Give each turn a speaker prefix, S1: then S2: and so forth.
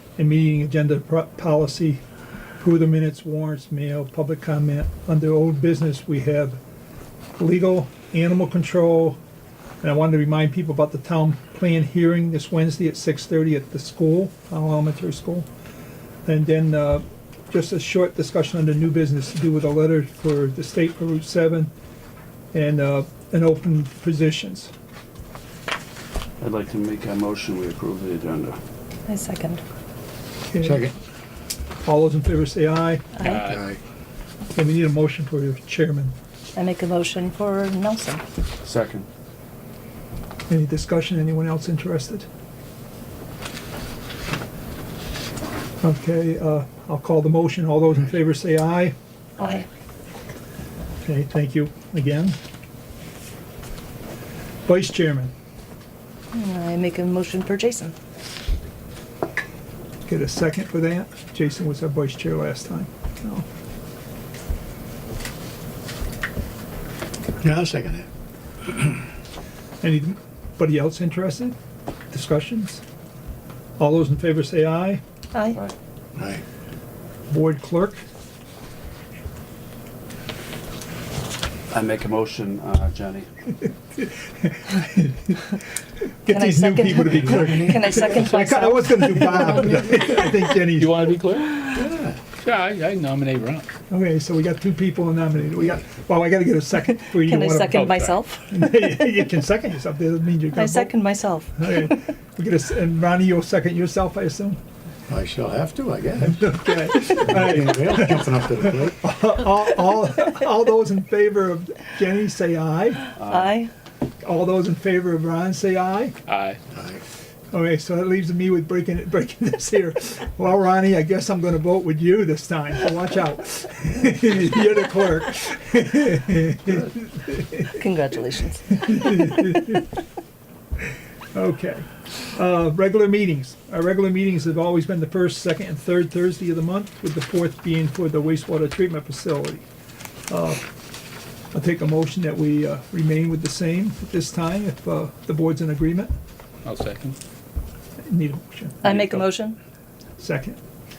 S1: and meeting agenda pro- policy, approve the minutes, warrants, mail, public comment. Under old business, we have legal, animal control, and I wanted to remind people about the town plan hearing this Wednesday at 6:30 at the school, Powell Elementary School. And then uh, just a short discussion under new business to do with a letter for the state for Route 7 and, uh, and open positions.
S2: I'd like to make a motion, we approve the agenda.
S3: I second.
S1: Okay. All those in favor say aye.
S3: I,
S4: Aye.
S1: Okay, we need a motion for your chairman.
S3: I make a motion for Nelson.
S2: Second.
S1: Any discussion, anyone else interested? Okay, uh, I'll call the motion. All those in favor say aye.
S3: Aye.
S1: Okay, thank you again. Vice chairman,
S3: I make a motion for Jason.
S1: get a second for that? Jason was our vice chair last time. No.
S4: Yeah, I'll second it.
S1: Anybody else interested? Discussions? All those in favor say aye.
S3: Aye.
S4: Aye.
S1: Board clerk,
S2: I make a motion, uh, Jenny.
S1: get
S3: Can I
S1: these new
S3: second?
S1: people to be clerk.
S3: Can I second
S1: I ca- I was
S3: myself?
S1: gonna do Bob. I think Jenny's.
S5: You want to be clear? Yeah, I I nominate Ron.
S1: Okay, so we got two people nominated. We got, well, I gotta get a second. for you
S3: Can I
S1: wanna-
S5: Oh,
S3: second
S5: sorry.
S3: myself?
S1: You can second yourself, doesn't mean you're gonna
S3: I
S1: vote.
S3: second myself.
S1: Okay, we get a, s- and Ronnie, you'll second yourself, I assume?
S4: I shall have to, I guess.
S1: Okay. All right.
S4: Anybody else jumping up to the plate?
S1: All, all, all those in favor of Jenny, say aye.
S3: Aye.
S1: All those in favor of Ron, say aye.
S5: Aye.
S4: Aye.
S1: Okay, so that leaves me with breaking it, breaking this here. Well, Ronnie, I guess I'm gonna vote with you this time, so watch out. You're the clerk.
S3: Congratulations.
S1: Okay. Uh, Regular meetings. Our regular meetings have always been the first, second, and third Thursday of the month, with the fourth being for the wastewater treatment facility. Uh, I'll take a motion that we uh, remain with the same at this time, if uh, the board's in agreement.
S5: I'll second.
S1: Need a motion.
S3: I make a motion.
S1: Second.